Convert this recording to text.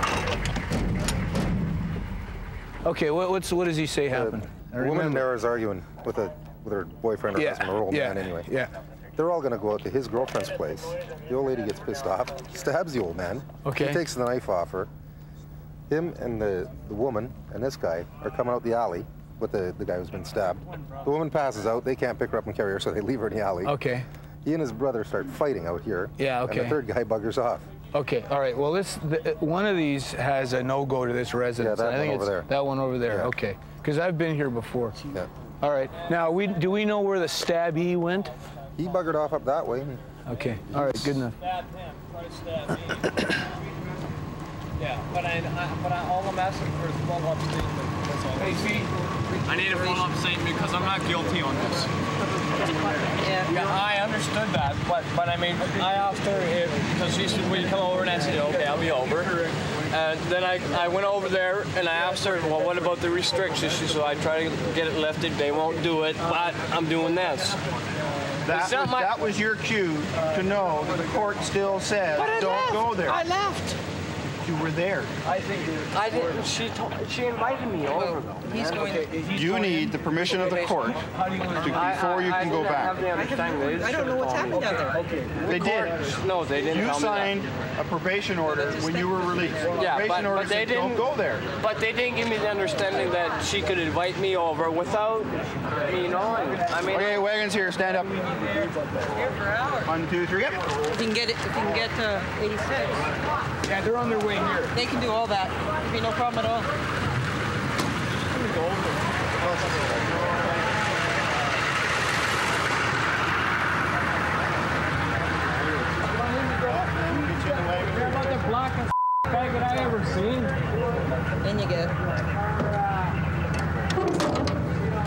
Okay, what, what's what does he say happened? I The woman in remember. there is arguing with a with her boyfriend or Yeah, husband, or old yeah, man anyway. yeah. They're all gonna go out to his girlfriend's place. The old lady gets pissed off, stabs the old man. Okay. He takes the knife off her. Him and the, the woman and this guy are coming out the alley with the, the guy who's been stabbed. The woman passes out. They can't pick her up and carry her, so they leave her in the alley. Okay. He and his brother start fighting out here. Yeah, okay. And the third guy buggers off. Okay, all right. Well, this the, one of these has a no-go to this residence. Yeah, that I think one over it's there. that one over there. Yeah. Okay, because I've been here before. Yeah. All right. Now, we do we know where the stabby went? He buggered off up that way. Okay. All right. Good enough. Yeah, but I, I but I, all I'm asking for is a follow-up statement. That's all. Hey, see, I need a follow-up statement because I'm not guilty on this. Yeah, I understood that, but but I mean, I asked her if because she said, "Will you come over?" And I said, "Okay, I'll be over." And then I, I went over there and I asked her, "Well, what about the restrictions?" She said, "I try to get it lifted. They won't do it, but I'm doing this." That was, my- that was your cue to know that the court still says don't left. go there. I left. You were there. I think I didn't. She told, she invited me over though. He's going. You need the permission of the court to, before you can go back. I don't know what's happening down there. Okay. They did. No, they didn't You tell me that. signed a probation order when you were released. Yeah, probation but, but they said don't didn't go there. But they didn't give me the understanding that she could invite me over without me knowing. I mean, Okay, wagons here. Stand up. One, two, three. Yep. If you can get it, if you can get to 86. Yeah, they're on their way here. They can do all that. It'd be no problem at all. You're about the blackest faggot I ever seen. Then you get.